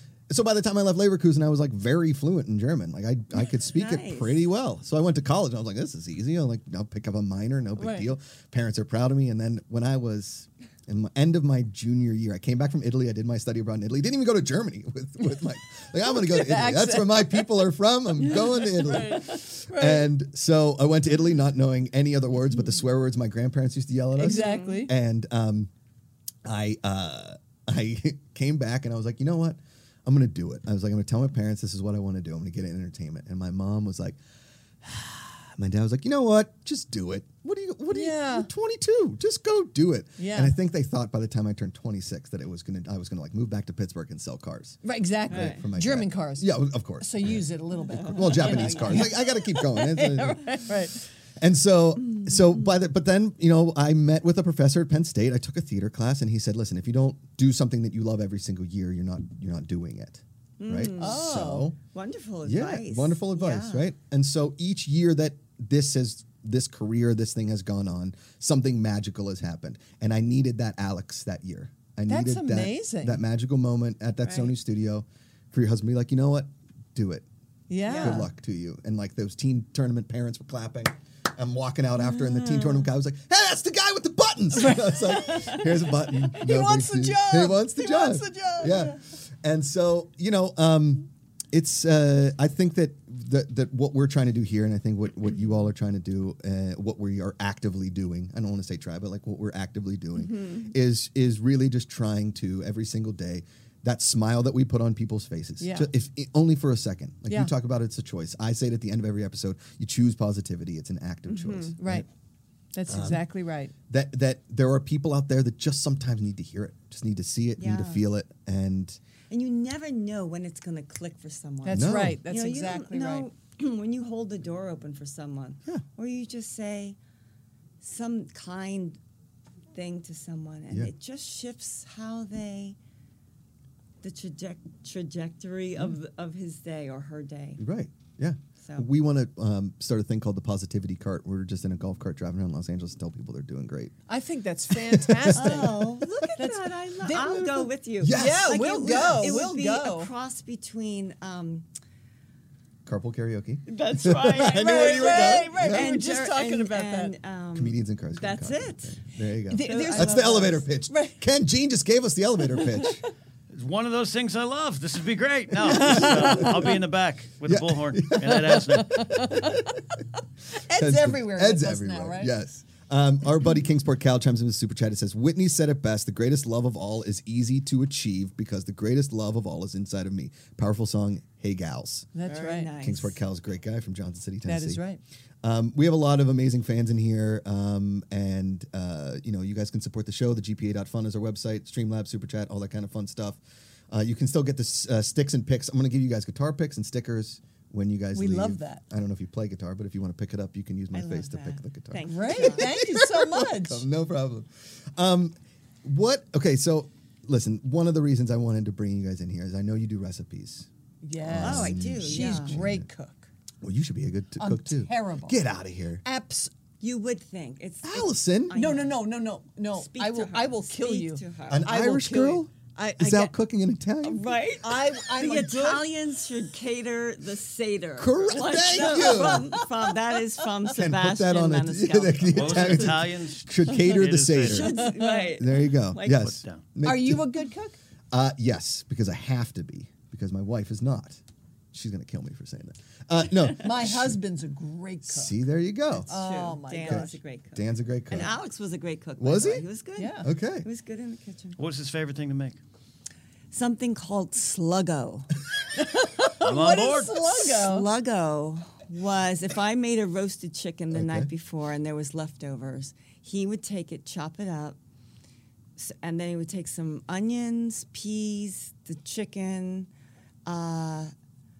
So by the time I left Leverkusen, I was like very fluent in German. Like I, I could speak it Nice. pretty well. So I went to college. and I was like, this is easy. I'm like, I'll pick up a minor, no big Right. deal. Parents are proud of me. And then when I was in the end of my junior year, I came back from Italy. I did my study abroad in Italy. Didn't even go to Germany with, with my like I'm gonna go to Italy. That's where my people are from. I'm going to Italy. And so I went to Italy not knowing any other words but the swear words my grandparents used to yell at us. Exactly. And um, I uh, I came back and I was like, you know what? I'm gonna do it. I was like, I'm gonna tell my parents this is what I want to do. I'm gonna get into entertainment. And my mom was like, my dad was like, you know what? Just do it. What do you? What do Yeah. you? You're 22. Just go do it. Yeah. And I think they thought by the time I turned 26 that it was gonna I was gonna like move back to Pittsburgh and sell cars. Right, exactly. Right, for my German dad. cars. Yeah, of course. So use it a little bit. well, Japanese cars. Like, I gotta keep going. It's- uh, right. and so, so by the, but then you know, I met with a professor at Penn State. I took a theater class, and he said, "Listen, if you don't do something that you love every single year, you're not you're not doing it, right?" Oh. So, Wonderful yeah, advice. wonderful advice, Yeah. right? And so each year that this has this career, this thing has gone on, something magical has happened, and I needed that Alex that year. I That's needed that- amazing. That, magical moment at that Right. Sony studio for your husband to be like, you know what, do it Yeah. good luck to you. And like those teen tournament parents were clapping. I'm walking out after, and the Ah. teen tournament guy was like, "Hey, that's the guy with the buttons." I was like, "Here's a button. He wants the He job. wants the He job. wants the job. Yeah. And so you know, um, it's. Uh, I think that, that that what we're trying to do here, and I think what what you all are trying to do, uh, what we are actively doing. I don't want to Mm-hmm. say try, but like what we're actively doing is is really just trying to every single day that smile that we put on people's faces. Yeah. Ju- if i- only for a second. Like Yeah. you talk about it's a choice. I say it at the end of every episode. You choose positivity. It's an active choice. Right. Um, That's exactly right. That that there are people out there that just sometimes need to hear it. Just need to see it, need to Yeah. feel it and And you never know when it's going to click for someone. That's No. right. That's you know, exactly you right. don't know when you hold the door open for someone, or you just say some kind thing to someone, and Yeah. it just shifts how they the traject trajectory of Mm-hmm. of his day or her day. Right. Yeah. So- We want to um, start a thing called the Positivity Cart. We're just in a golf cart driving around Los Angeles and tell people they're doing great. I think that's fantastic. Oh, look at that! I love. Then I'll we'll- go with you. Yes. Yeah, it we'll would- go, It would we'll be go. a cross between. Um, Carpool karaoke. that's right. I knew where you were going. right. We were And just Jer- talking and- about and, that. um, Comedians and cars. getting that's coffee. it. There you go. Th- there's- That's I the love elevator pitch. Right. Ken Jean just gave us the elevator pitch. It's one of those things I love. This would be great. No, this is, uh, I'll be in the back with a Yeah. bullhorn and Ed Asner. Ed's everywhere. Ed's with us everywhere. Now, right? Yes. Um, our buddy Kingsport Cal chimes in with a super chat. It says, Whitney said it best the greatest love of all is easy to achieve because the greatest love of all is inside of me. Powerful song, Hey Gals. That's Very right. nice. Kingsport Cal's a great guy from Johnson City, That Tennessee. is right. Um, we have a lot of amazing fans in here, um, and uh, you know you guys can support the show. The GPA.fun is our website, Streamlabs, Super Chat, all that kind of fun stuff. Uh, you can still get the s- uh, sticks and picks. I'm going to give you guys guitar picks and stickers when you guys We leave. love that. I don't know if you play guitar, but if you want to pick it up, you can use my I face love to pick that. the guitar. Thank you. Right. Thank you so much. Welcome, No problem. Um, what? Okay, so listen. One of the reasons I wanted to bring you guys in here is I know you do recipes. Um, Yes. Oh, I do, She's yeah. great cook. Well, you should be a good t- I'm cook too. terrible. Get out of here, Abs. You would think it's it's- Allison. I No, know. no, no, no, no, no. Speak I to will. her. I will kill Speak you. to her. an I will Irish kill girl you. I, I is out get- cooking an Italian. Right? I, I'm the a good Italians should cater the Seder. Correct. Like, Thank no, you. From, from, that is Ken, from put Sebastian that on it. Maniscalco. The What was it, Italians Italians? should cater the Cater Seder. seder. right. There you go. Like- yes. Put down. Make- Are you a good cook? Uh, yes, because I have to be because my wife is not. She's gonna kill me for saying that. Uh, no. My husband's a great cook. See, there you go. Oh, True. my Dan gosh. was a great cook. Dan's a great cook. And Alex was a great cook. by Was the he? way. He was good. Yeah. Okay. He was good in the kitchen. What was his favorite thing to make? Something called sluggo. I'm on What board. is Sluggo? Sluggo was if I made a roasted chicken the Okay. night before and there was leftovers, he would take it, chop it up, s- and then he would take some onions, peas, the chicken, uh,